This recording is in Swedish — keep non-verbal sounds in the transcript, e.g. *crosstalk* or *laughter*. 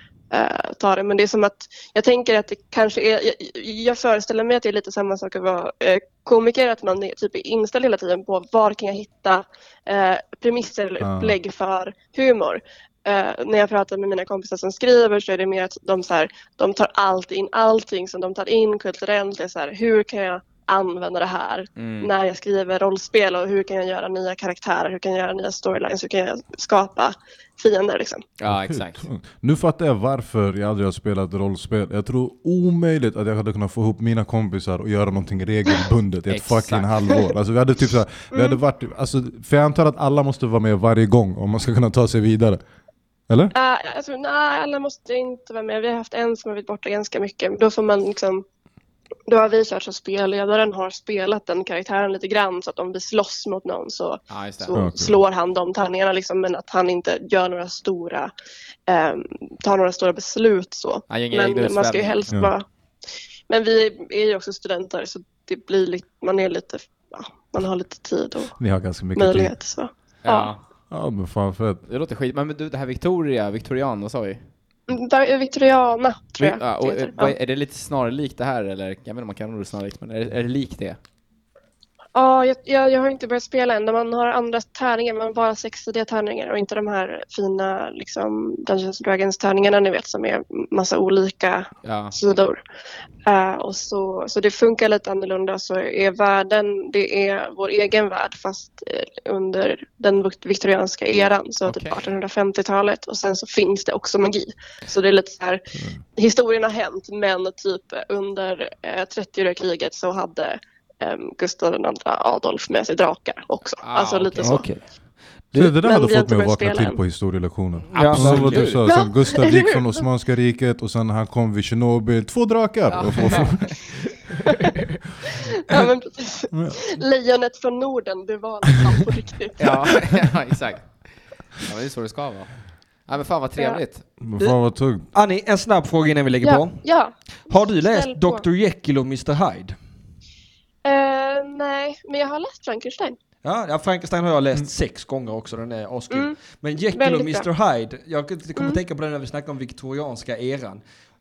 eh, ta det. Men det är som att jag tänker att det kanske är, jag, jag föreställer mig att det är lite samma sak att vara eh, komiker, att man är typ inställd hela tiden på var kan jag hitta eh, premisser eller Ja. upplägg för humor. Eh, när jag pratar med mina kompisar som skriver så är det mer att de, så här, de tar allt in, allting som de tar in kulturellt. Det är så här, hur kan jag använda det här Mm. när jag skriver rollspel och hur kan jag göra nya karaktärer, hur kan jag göra nya storylines, hur kan jag skapa fiender liksom. Ja, exakt. Tungt. Nu fattar jag varför jag aldrig har spelat rollspel. Jag tror omöjligt att jag hade kunnat få ihop mina kompisar och göra någonting regelbundet i ett Exakt. fucking halvår. Alltså vi hade typ såhär, vi hade varit, alltså, för jag antar att alla måste vara med varje gång om man ska kunna ta sig vidare. Eller? Uh, alltså, nej, alla måste inte vara med. Vi har haft en som har varit borta ganska mycket. Men Då får man liksom då har vi kört så att spelledaren har spelat den karaktären lite grann så att om vi slåss mot någon så, Ja, just det. så Ja, okej. slår han de tärningarna liksom, men att han inte gör några stora, ehm, tar några stora beslut så. Ja, gänga egna Men man ska ju utsvävningar. helst Ja. vara... Men vi är ju också studenter så det blir lite, man är lite, ja, man har lite tid och Ni har ganska mycket tid. möjligheter så. Ja. Ja men fan fett. Det låter skit. Men men du, det här Victoria, Victorian, vad sa vi? Mm, där är Victoriana tror jag. Ja, det och, heter. eh, vad- är det lite snarlikt det här eller? Jag vet inte om man kan det snarlikt, men är, det- är det likt det? Ja, jag, jag, jag har inte börjat spela än. Man har andra tärningar, man har bara sexsidiga tärningar och inte de här fina liksom, Dungeons and Dragons tärningarna ni vet som är massa olika Ja. sidor. Eh, och så, så det funkar lite annorlunda. Så är världen, det är vår egen värld fast eh, under den vik- viktorianska eran, så typ Okej. 1850-talet. Och sen så finns det också magi. Så det är lite så här, Mm. historien har hänt men typ under eh, 30-åriga kriget så hade eh, Gustav II Adolf med sig drakar också. Ah, alltså lite okej. så. Okej. Så det där men hade vi har fått inte mig att vakna börjat spela till än. på historielektionen. Absolut. Så vad du sa, Ja, sen Gustav eller gick hur? från Osmanska riket och sen han kom vid Tjernobyl, två drakar! Ja, *laughs* men precis. Lejonet från Norden, det var liksom på riktigt. *laughs* Ja, *laughs* ja exakt. Ja, men det är så det ska vara. Ja, men fan vad trevligt. Men fan vad tungt. Annie, en snabb fråga innan vi lägger ja, på. ja. Har du läst Ställ på. Dr Jekyll och Mr Hyde? Eh, nej, men jag har läst Frankenstein. Ja, ja, Frankenstein har jag läst sex gånger också, den är askul. Mm. Men Jekyll och Väldigt Mm. Mr Hyde, jag kommer att tänka på den när vi snackade om viktorianska eran.